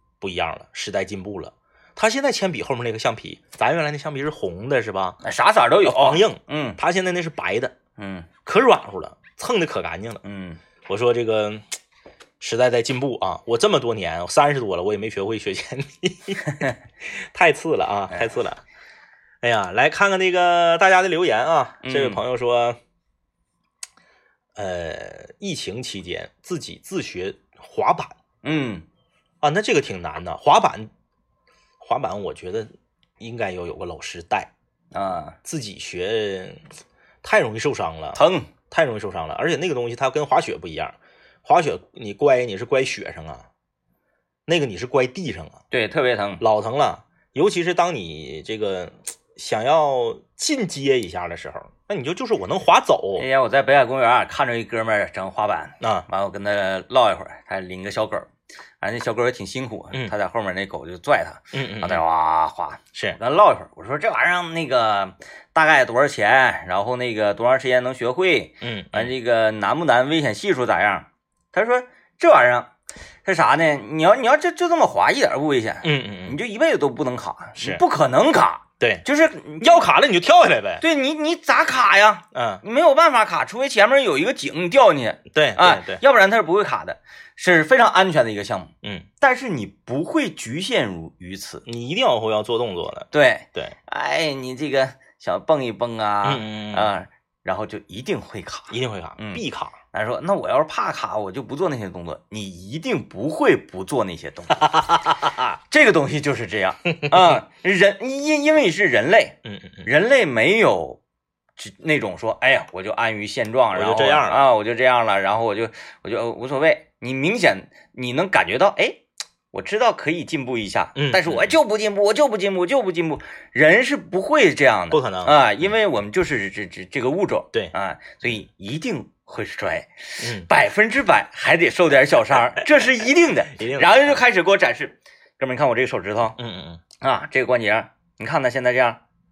不一样了，时代进步了。他现在铅笔后面那个橡皮，咱原来那橡皮是红的，是吧？哎啥色儿都有，防硬。嗯他现在那是白的，嗯可软乎了，蹭的可干净了。嗯我说这个时代在进步啊，我这么多年三十多了，我也没学会学铅笔， 太次了啊，太次了。哎呀，来看看那个大家的留言啊，这位嗯朋友说，呃，疫情期间自己自学滑板嗯，啊，那这个挺难的，滑板，滑板我觉得应该要有个老师带，啊，自己学太容易受伤了。疼，太容易受伤了。而且那个东西它跟滑雪不一样，滑雪你乖你是乖雪上啊，那个你是乖地上啊，对，特别疼，老疼了。尤其是当你这个想要进阶一下的时候，那你就就是我能滑走那天我在北海公园啊看着一哥们儿整滑板，啊，完我跟他唠一会儿，他领个小狗儿，完那小狗儿也挺辛苦，嗯他在后面那狗就拽他，嗯嗯然后嗯，他哇滑，是我跟他唠一会儿，我说这玩意儿那个大概多少钱，然后那个多长时间能学会，嗯完这个难不难，危险系数咋样？他说这玩意儿是啥呢？你要你要就就这么滑，一点儿不危险，嗯嗯你嗯，就一辈子都不能卡，是你不可能卡，对，就是要卡了你就跳下来呗，对你你咋卡呀？嗯，你没有办法卡，除非前面有一个井掉进去，对哎对，对，要不然它是不会卡的，是非常安全的一个项目。嗯，但是你不会局限如于此，你一定要会要做动作的，对，对，哎，你这个想蹦一蹦啊，嗯嗯嗯，啊，然后就一定会卡。一定会卡嗯，必卡，他说，那我要是怕卡，我就不做那些动作。你一定不会不做那些 动作，这个东西就是这样啊、人因因为你是人类，嗯嗯嗯，人类没有只那种说，哎呀，我就安于现状，我就然后这样了啊，我就这样了，然后我就我就呃无所谓。你明显你能感觉到，哎，我知道可以进步一下，嗯但是我就不进步，我就不进步，我就不进步。人是不会这样的，嗯不可能啊，因为我们就是这这这个物种，对啊，所以一定会摔，嗯，百分之百还得受点小伤，这是一定的。 一定的，然后就开始给我展示，哥们儿，你看我这个手指头嗯嗯啊，这个关节，你看它现在这样，